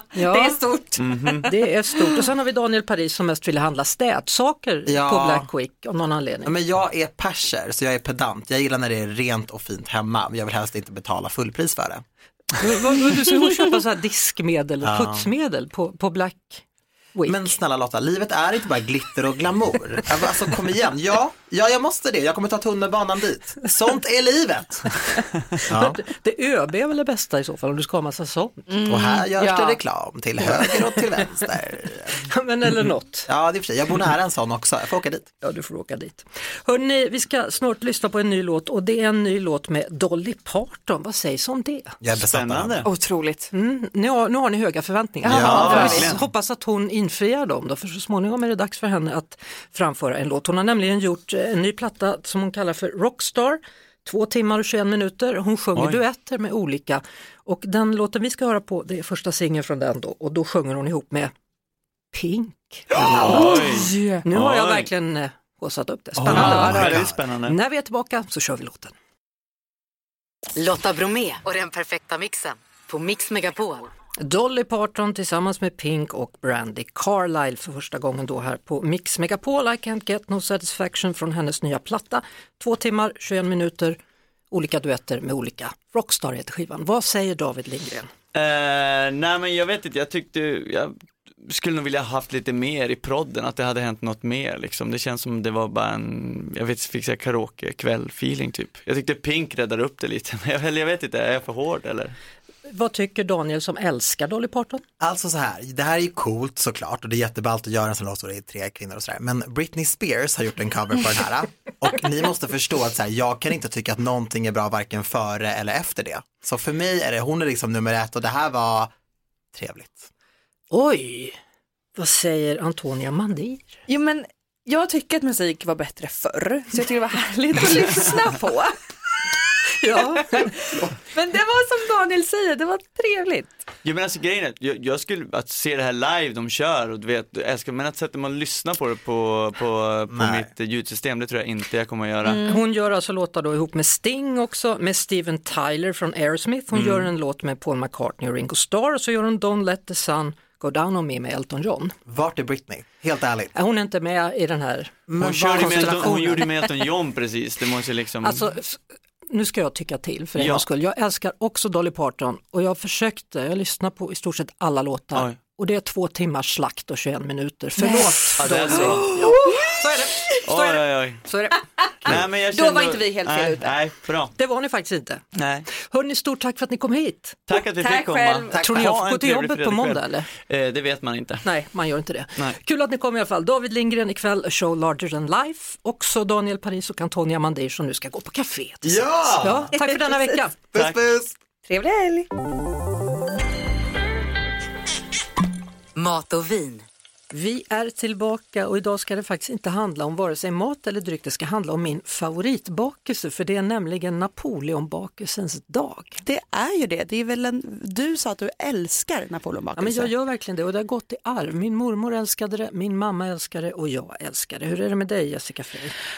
Ja, Det är stort. det är stort. Och sen har vi Daniel Paris som mest ville handla städsaker Ja. på Black Week av någon Ja, anledning. Men jag är perser så jag är pedant. Jag gillar när det är rent och fint hemma. men Jag vill helst inte betala fullpris för det. Vad- vad- Du skulle köpa så här diskmedel och putsmedel på, på Black Week. Men snälla Lotta, livet är inte bara glitter och glamour. Alltså kom igen, ja, ja jag måste det. Jag kommer ta tunnelbanan dit. Sånt är livet. Ja. Det ÖB är väl det bästa i så fall om du ska ha massa sånt. Och här görs ja. det reklam till höger och till vänster. Men eller något. Ja, det är för sig. Jag bor nära en sån också. Jag får åka dit. Ja, du får åka dit. Hörrni, vi ska snart lyssna på en ny låt och det är en ny låt med Dolly Parton. Vad sägs om det? Jag är besatt av henne. Spännande. Otroligt. Mm, Nu har, nu har ni höga förväntningar. Ja, Vi verkligen. hoppas att hon infriar dem då, för så småningom är det dags för henne att framföra en låt. Hon har nämligen gjort eh, en ny platta som hon kallar för Rockstar, två timmar och 21 minuter. Hon sjunger Oj. duetter med olika och den låten vi ska höra på, det är första singeln från den då och då sjunger hon ihop med Pink. Oj! Nu har jag Oj. verkligen eh, haussat upp det. Spännande. Ja, va? väldigt spännande. När vi är tillbaka så kör vi låten. Lotta Bromé och den perfekta mixen på Mix Megapol. Dolly Parton tillsammans med Pink och Brandy Carlile för första gången då här på Mix Megapol. I can't get no satisfaction från hennes nya platta. Två timmar, 21 minuter, olika duetter med olika rockstar heter skivan. Vad säger David Lindgren? Eh, nej men jag vet inte, jag tyckte, jag skulle nog vilja haft lite mer i prodden, att det hade hänt något mer liksom. Det känns som det var bara en, jag vet inte, fick säga karaoke-kväll-feeling typ. Jag tyckte Pink räddade upp det lite, men jag, eller jag vet inte, är jag för hård eller? Vad tycker Daniel som älskar Dolly Parton? Alltså så här, det här är ju coolt såklart och det är jätteballt att göra en sån låt och det är tre kvinnor och sådär. Men Britney Spears har gjort en cover på den här och ni måste förstå att så här, jag kan inte tycka att någonting är bra varken före eller efter det. Så för mig är det, hon är liksom nummer ett och det här var trevligt. Oj, vad säger Antonia Mandir? Jo men jag tycker att musik var bättre förr, så jag tycker det var härligt att lyssna på. Ja. Men det var som Daniel säger, det var trevligt. Jag menar alltså grejen är, jag, jag skulle, att se det här live de kör och du vet, jag älskar, men att sätta mig och lyssna på det på, på, på Nej. mitt ljudsystem, det tror jag inte jag kommer att göra. Hon gör alltså låtar då ihop med Sting också, med Steven Tyler från Aerosmith. Hon gör en låt med Paul McCartney och Ringo Starr och så gör hon Don't Let The Sun Go Down On Me med Elton John. Vart är Britney? Helt ärligt. Äh, Hon är inte med i den här Hon, körde med Elton, hon konstellationen. gjorde med Elton John precis, det måste liksom Alltså, s- nu ska jag tycka till för en Ja. gångs skull. Jag älskar också Dolly Parton och jag försökte, jag lyssnade på i stort sett alla låtar Oj. och det är två timmars slakt och 21 minuter. Förlåt Ja, det är Dolly. så. Så är det. Så är Oj, det. oj, oj. Så är det. Nej, men jag Då kände- var inte vi helt fel nej, ute. Nej, bra. det var ni faktiskt inte. Nej. Hörni, stort tack för att ni kom hit. Tack att vi Tack fick komma. själv. Tack. Tror ni jag Ha får gå en till trevlig jobbet på fredagkväll. måndag eller? Eh, det vet man inte. Nej, man gör inte det. Nej. Kul att ni kom i alla fall. David Lindgren ikväll, show larger than life. Också Daniel Paris och Antonia Mandir som nu ska gå på café. Ja! Ja, tack för denna vecka. Puss puss! Trevlig helg. Mat och vin. Vi är tillbaka och idag ska det faktiskt inte handla om vare sig mat eller dryck. Det ska handla om min favoritbakelse för det är nämligen Napoleonbakelsens dag. Det är ju det. det är väl en, du sa att du älskar Ja, men napoleonbakelse. jag gör verkligen det och det har gått i arv. Min mormor älskade det, min mamma älskade det och jag älskar det. Hur är det med dig Jessica Frey?